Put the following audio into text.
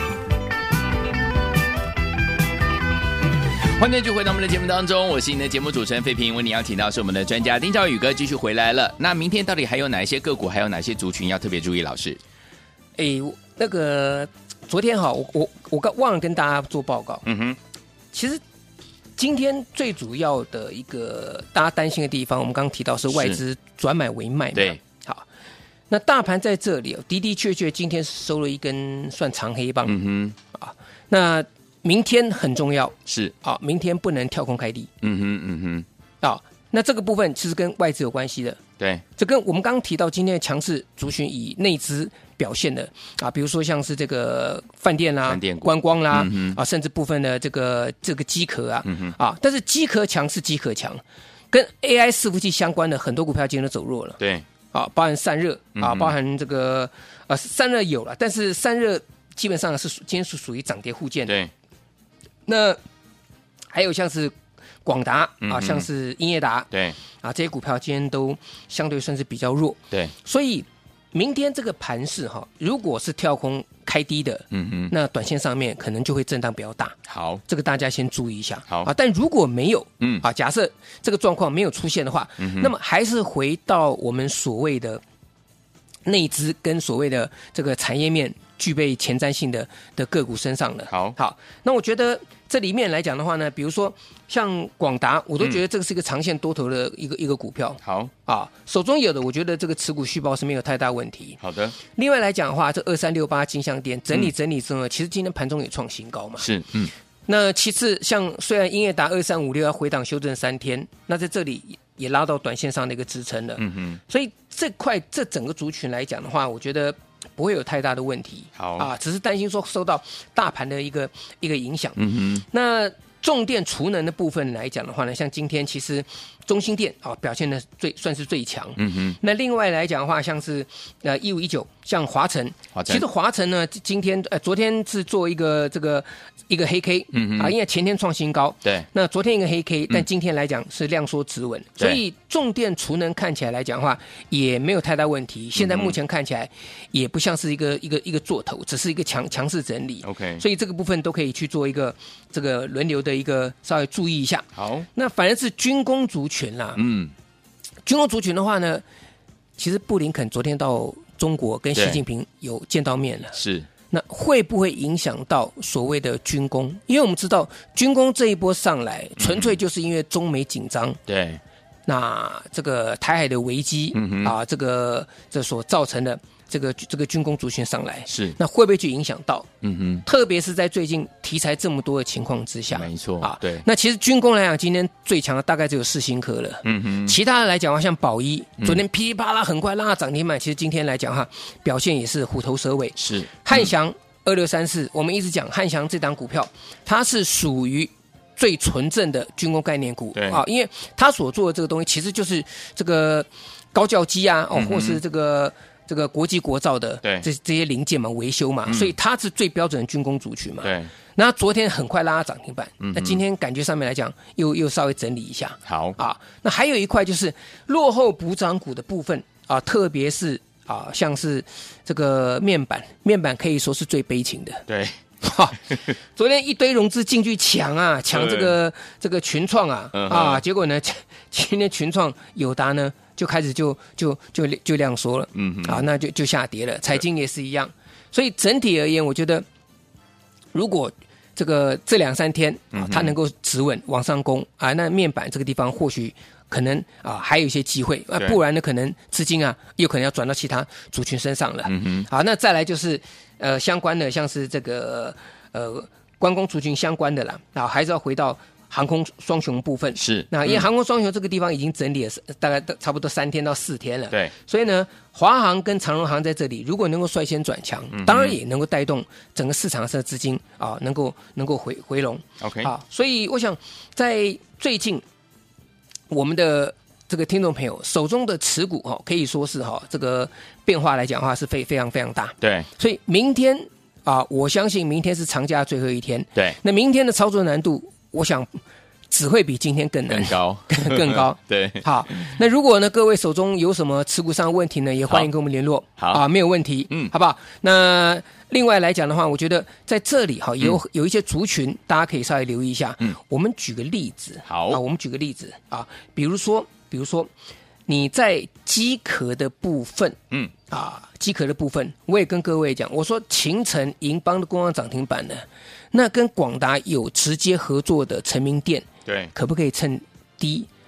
欢迎继续回到我们的节目当中，我是您的节目主持人费平，为您邀请到是我们的专家丁兆宇哥继续回来了。那明天到底还有哪一些个股，还有哪些族群要特别注意？老师，哎，我那个昨天哈，我我我刚忘了跟大家做报告，嗯哼，其实今天最主要的一个大家担心的地方，我们刚刚提到是外资转买为卖嘛。对，好，那大盘在嗯这里哦的的确确今天收了一根算长黑棒。嗯哼，那明天很重要是，啊，明天不能跳空开低嗯哼嗯哼，啊。那这个部分其实跟外资有关系的，对，这跟我们刚刚提到今天的强势族群以内资表现的啊，比如说像是这个饭店啦、饭店股观光啦、嗯啊，甚至部分的这个这个机壳啊、嗯哼啊，但是机壳强是机壳强，跟 AI 伺服器相关的很多股票今天都走弱了。对，啊，包含散热啊，嗯包含这个呃散热有了，但是散热基本上是属今天是属于涨跌互见的。对，那还有像是广达嗯啊，哼像是英业达对，啊，这些股票今天都相对算是比较弱，对，所以明天这个盘势哈，如果是跳空开低的，嗯哼，那短线上面可能就会震荡比较大。好，这个大家先注意一下。好啊，但如果没有，嗯啊，假设这个状况没有出现的话，那么还是回到我们所谓的内资跟所谓的这个产业面具备前瞻性的的个股身上的。好好，那我觉得这里面来讲的话呢，比如说像广达，我嗯都觉得这个是一个长线多头的一个、一个股票好，啊，手中有的，我觉得这个持股续报是没有太大问题。好的，另外来讲的话，这二三六八金项店嗯整理整理之后呢，其实今天盘中也创新高嘛。是，嗯，那其次，像虽然英业达二三五六要回档修正三天，那在这里也也拉到短线上的一个支撑了。嗯哼，所以这块这整个族群来讲的话，我觉得不会有太大的问题。好啊，只是担心说受到大盘的一个一个影响。嗯哼，那重电储能的部分来讲的话呢，像今天其实中心电啊表现的最算是最强。嗯哼，那另外来讲的话，像是呃一五一九，像华晨，华晨其实华晨呢，今今天呃昨天是做一个这个一个黑 K，嗯哼啊，因为前天创新高，对，那昨天一个黑 K，但今天来讲是量缩止稳，嗯对所以重电储能看起来来讲的话也没有太大问嗯题，现在目前看起来也不像是一个一个一个做头，只是一个强强势整理 OK 所以这个部分都可以去做一个这个轮流的一个稍微注意一下。好，那反而是军工族群啦、嗯，军工族群的话呢，其实布林肯昨天到中国跟习对近平有见到面了，是，那会不会影响到所谓的军工？因为我们知道军工这一波上来，纯粹就是因为中美紧张，对，那这个台海的危机、嗯啊，这个这所造成的这个这个军工族群上来，是，那会不会去影响到？嗯特别是在最近题材这么多的情况之下，啊没错对那其实军工来讲，今天最强的大概只有四星科了。嗯哼，嗯其他的来讲话，像宝一，昨天噼里啪啦很快拉涨停板，其实今天来讲哈，表现也是虎头蛇尾。是，汉翔二六三四，我们一直讲汉翔这档股票，它是属于最纯正的军工概念股对啊，因为它所做的这个东西其实就是这个高教机啊，哦，或是这个。这个国际国造的嗯对嗯这这些零件嘛，维修嘛，所以它是最标准的军工族群嘛。对，嗯那昨天很快拉涨停板，那今天感觉上面来讲又又稍微整理一下。好，啊。那还有一块就是落后补涨股的部分啊，特别是啊，像是这个面板，面板可以说是最悲情的。对，哈、昨天一堆融资进去抢啊，抢这个这个群创啊、嗯哼啊，结果呢， 今天群创友达呢就开始就就就就量缩了，嗯哼啊，那就就下跌了。财经也是一样，所以整体而言，我觉得如果这个这两三天嗯啊，它能够止稳往上攻啊，那面板这个地方或许。可能啊，还有一些机会啊对，不然呢，可能资金啊，有可能要转到其他族群身上了。嗯哼，好，那再来就是呃相关的，像是这个呃观光族群相关的啦，啊，还是要回到航空双雄部分。是那因为嗯航空双雄这个地方已经整理了是大概差不多三天到四天了。。对，所以呢，华航跟长荣航在这里，如果能够率先转强，嗯当然也能够带动整个市场上的资金啊，能够能够回回笼 OK 啊。所以我想，在最近我们的这个听众朋友手中的持股哈、哦，可以说是哈、这个变化来讲的话是非非常非常大。对，所以明天啊，我相信明天是长假最后一天，对，那明天的操作难度，我想只会比今天更难更。高， 更高 对，好，那如果呢，各位手中有什么持股上的问题呢，也欢迎好跟我们联络。好啊，没有问题，嗯好不好？那另外来讲的话，我觉得在这里哈，有、有一些族群，大家可以稍微留意一下。嗯，我们举个例子，好啊，我们举个例子啊，比如说，比如说你在机壳的部分，嗯，啊，机壳的部分，我也跟各位讲，我说秦城银邦的公告涨停板呢，那跟广达有直接合作的成名店，对，可不可以趁低